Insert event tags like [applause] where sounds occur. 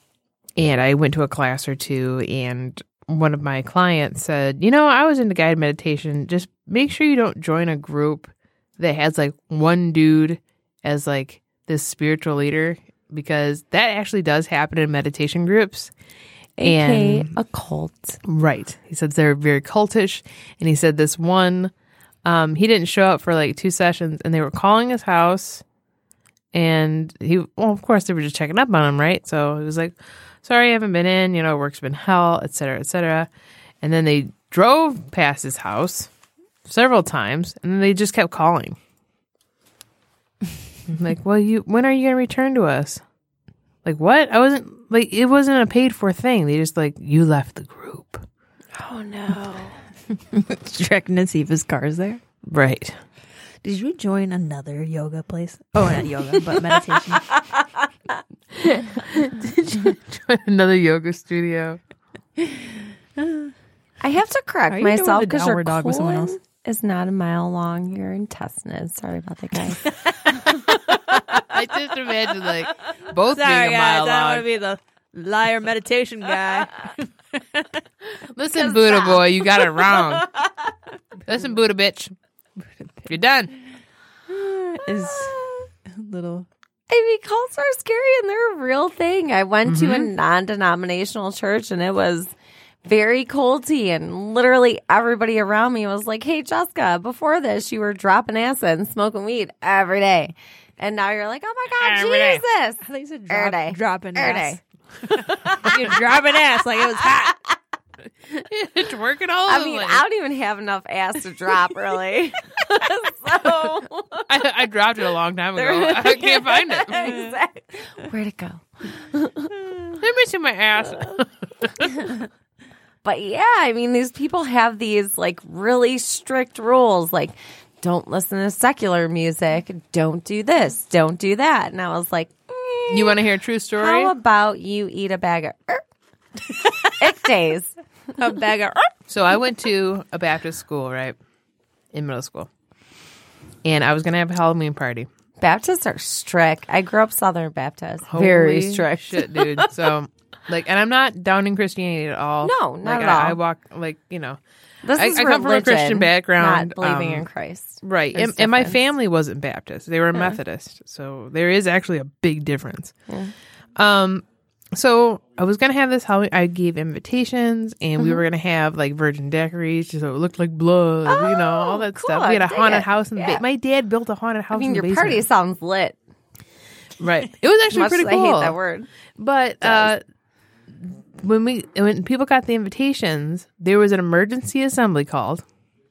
and I went to a class or two, and one of my clients said, "You know, I was into guided meditation. Just make sure you don't join a group that has like one dude as like this spiritual leader." Because that actually does happen in meditation groups. Aka And- a cult. Right. He said they're very cultish. And he said this one, um, he didn't show up for like two sessions and they were calling his house. And he, well, of course, they were just checking up on him, right? So he was like, sorry, I haven't been in, you know, work's been hell, et cetera, et cetera. And then they drove past his house several times and then they just kept calling. [laughs] Like, well, you, when are you going to return to us? Like, what? I wasn't, like it wasn't a paid for thing. They just like you left the group. Oh no. [laughs] Checking to see if his car's there. Right. Did you join another yoga place? Oh, not yoga, but meditation. [laughs] Did you join another yoga studio. I have to correct Are myself because your dog with someone else? is not a mile long. Your intestine is. Sorry about that, guys. [laughs] I just imagine like [laughs] both Sorry, being a guys. mile I don't want to be the liar meditation guy. [laughs] Listen, Buddha [laughs] boy, you got it wrong. Listen, Buddha bitch. You're done. [sighs] Is a little. I mean, cults are scary and they're a real thing. I went to a Mm-hmm. non denominational church and it was very culty, and literally everybody around me was like, Hey, Jessica, before this, you were dropping acid and smoking weed every day. And now you're like, Oh my God, Every day. Jesus. I think it's a Every drop, day. dropping Every ass. day. [laughs] You're dropping ass like it was hot. [laughs] it's working all I mean, the I don't even have enough ass to drop, really. [laughs] so, I, I dropped it a long time ago. I can't find it. exactly. Where'd it go? I'm missing my ass. But yeah, I mean, these people have these like really strict rules, like don't listen to secular music, don't do this, don't do that. And I was like, mm, You want to hear a true story? how about you eat a bag of er- [laughs] days? A bag of. So I went to a Baptist school, right, in middle school, and I was gonna have a Halloween party. Baptists are strict. I grew up Southern Baptist, very strict. shit, dude. So, like, and I'm not downing Christianity at all. No, not like, at I, all. I walk like you know, This I- is I come from a Christian background, not believing um, in Christ. right, and, and my family wasn't Baptist; they were Methodist. So there is actually a big difference. Um, so I was gonna have this Halloween. I gave invitations, and Mm-hmm. we were gonna have like virgin daiquiris, so it looked like blood. you know, all that cool. stuff. We had a haunted house in the Yeah. ba- My dad built a haunted house. I mean, in the your basement. party sounds lit. right? It was actually pretty cool. I hate that word. But uh, when we when people got the invitations, there was an emergency assembly called.